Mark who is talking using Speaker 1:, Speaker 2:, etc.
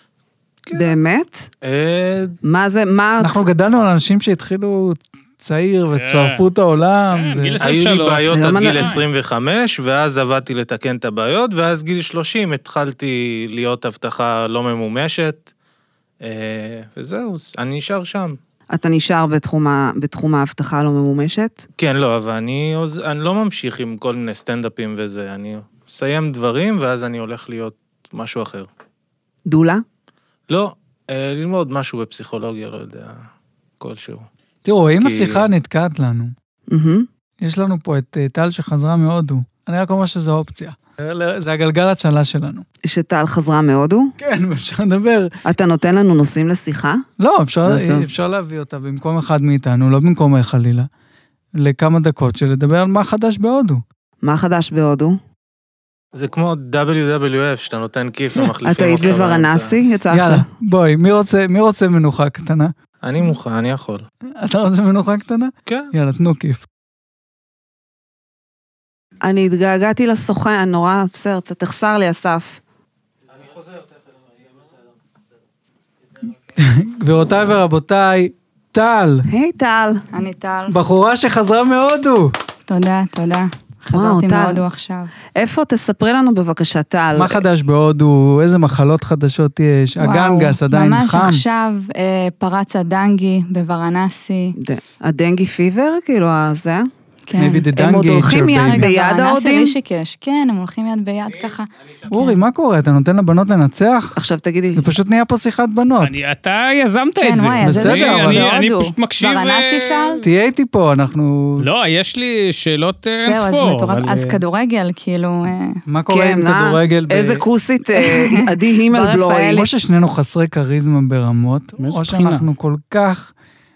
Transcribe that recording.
Speaker 1: כן.
Speaker 2: באמת?
Speaker 1: אה,
Speaker 2: מה זה, מה...
Speaker 3: אנחנו גדלנו על אנשים שהתחילו צעיר וצרפו את העולם.
Speaker 4: כן,
Speaker 3: זה-
Speaker 4: גיל עשרים.
Speaker 1: היו לי
Speaker 4: 23.
Speaker 1: בעיות
Speaker 2: היום
Speaker 1: עד
Speaker 2: אני-
Speaker 1: גיל 25, ואז עבדתי לתקן את הבעיות, ואז גיל 30 התחלתי להיות הבטחה לא ממומשת, אה, וזהו, אני נשאר שם.
Speaker 2: אתה נשאר בתחום ה- בתחום האבטחה הלא ממומשת?
Speaker 1: כן, לא, אבל אני, עוז- אני לא ממשיך עם כל מיני סטנדאפים וזה, אני מסיים דברים, ואז אני הולך להיות משהו אחר.
Speaker 2: דולה?
Speaker 1: לא, אה, ללמוד משהו בפסיכולוגיה, לא יודע, כלשהו.
Speaker 3: תראו, אם
Speaker 1: כי-
Speaker 3: השיחה נתקעת לנו,
Speaker 2: מהמם.
Speaker 3: יש לנו פה את אה, טל שחזרה מהודו. אני רק אומר שזו אופציה. זה הגלגל הצלה שלנו.
Speaker 2: שטל חזרה מהודו?
Speaker 3: כן, אפשר לדבר.
Speaker 2: אתה נותן לנו נושאים לשיחה?
Speaker 3: לא, אפשר,
Speaker 2: לעשות.
Speaker 3: אפשר להביא אותה במקום אחד מאיתנו, לא במקום חלילה, לכמה דקות של לדבר על מה חדש בהודו.
Speaker 2: מה חדש בהודו?
Speaker 1: זה כמו WWF, שאתה נותן כיף ומחליפים
Speaker 2: את היית
Speaker 1: אותך באמצע.
Speaker 2: בוורנסי? יצא
Speaker 3: יאללה,
Speaker 2: אחלה.
Speaker 3: בואי, מי רוצה, מי רוצה מנוחה קטנה?
Speaker 1: אני מוכן, אני יכול.
Speaker 3: אתה רוצה מנוחה קטנה?
Speaker 1: כן.
Speaker 3: יאללה, תנו כיף.
Speaker 2: אני התגעגעתי לסוכן, נורא, בסדר, ת- תחסר לי, אסף.
Speaker 3: גבירותיי ורבותיי, טל,
Speaker 2: היי, טל.
Speaker 5: אני טל.
Speaker 3: בחורה שחזרה מהודו.
Speaker 5: תודה, תודה. חזרתי
Speaker 2: טל.
Speaker 5: מהודו עכשיו.
Speaker 2: איפה? תספרי לנו בבקשה, טל.
Speaker 3: מה חדש בהודו? איזה מחלות חדשות יש? הגנגס
Speaker 5: וואו,
Speaker 3: עדיין
Speaker 5: ממש
Speaker 3: חם?
Speaker 5: ממש עכשיו אה, פרץ הדנגי בוורנסי.
Speaker 2: ד- הדנגי פיבר? כאילו, הזה?
Speaker 5: כן.
Speaker 3: Maybe the
Speaker 2: הם עוד
Speaker 3: dengue
Speaker 2: הולכים
Speaker 3: itcher,
Speaker 2: יד
Speaker 3: baby.
Speaker 2: ביד
Speaker 5: בוורנסי
Speaker 2: ההודים?
Speaker 5: רישיקש. כן, הם הולכים יד ביד ככה.
Speaker 3: אורי, מה קורה? אתה נותן לבנות לנצח?
Speaker 2: עכשיו תגידי,
Speaker 3: זה פשוט נהיה פה שיחת בנות.
Speaker 4: אני, אתה יזמת
Speaker 5: כן,
Speaker 4: את זה.
Speaker 5: וואי, אז לא
Speaker 3: בסדר,
Speaker 5: איזה
Speaker 3: אבל-
Speaker 5: כיף,
Speaker 4: אני, אני
Speaker 5: בהודו.
Speaker 4: פשוט מקשיב...
Speaker 5: וורנסי
Speaker 4: אה,
Speaker 5: שאלת?
Speaker 3: תהיה איתי פה, אנחנו...
Speaker 4: לא, יש לי שאלות אה, אין
Speaker 5: זהו, אז
Speaker 4: ספור.
Speaker 5: מטורף.
Speaker 4: אבל,
Speaker 5: אז
Speaker 4: אה,
Speaker 5: כדורגל, כאילו... אה,
Speaker 3: מה קורה עם
Speaker 2: אה?
Speaker 3: כדורגל? ב-
Speaker 2: איזה כוסית, אה, עדי
Speaker 5: בר
Speaker 2: הימלבלוי.
Speaker 5: רפאלי.
Speaker 3: או ששנינו חסרי כריזמה ברמות,
Speaker 4: לא, מאיזה
Speaker 3: או
Speaker 4: בחינה?
Speaker 3: שאנחנו כל כך...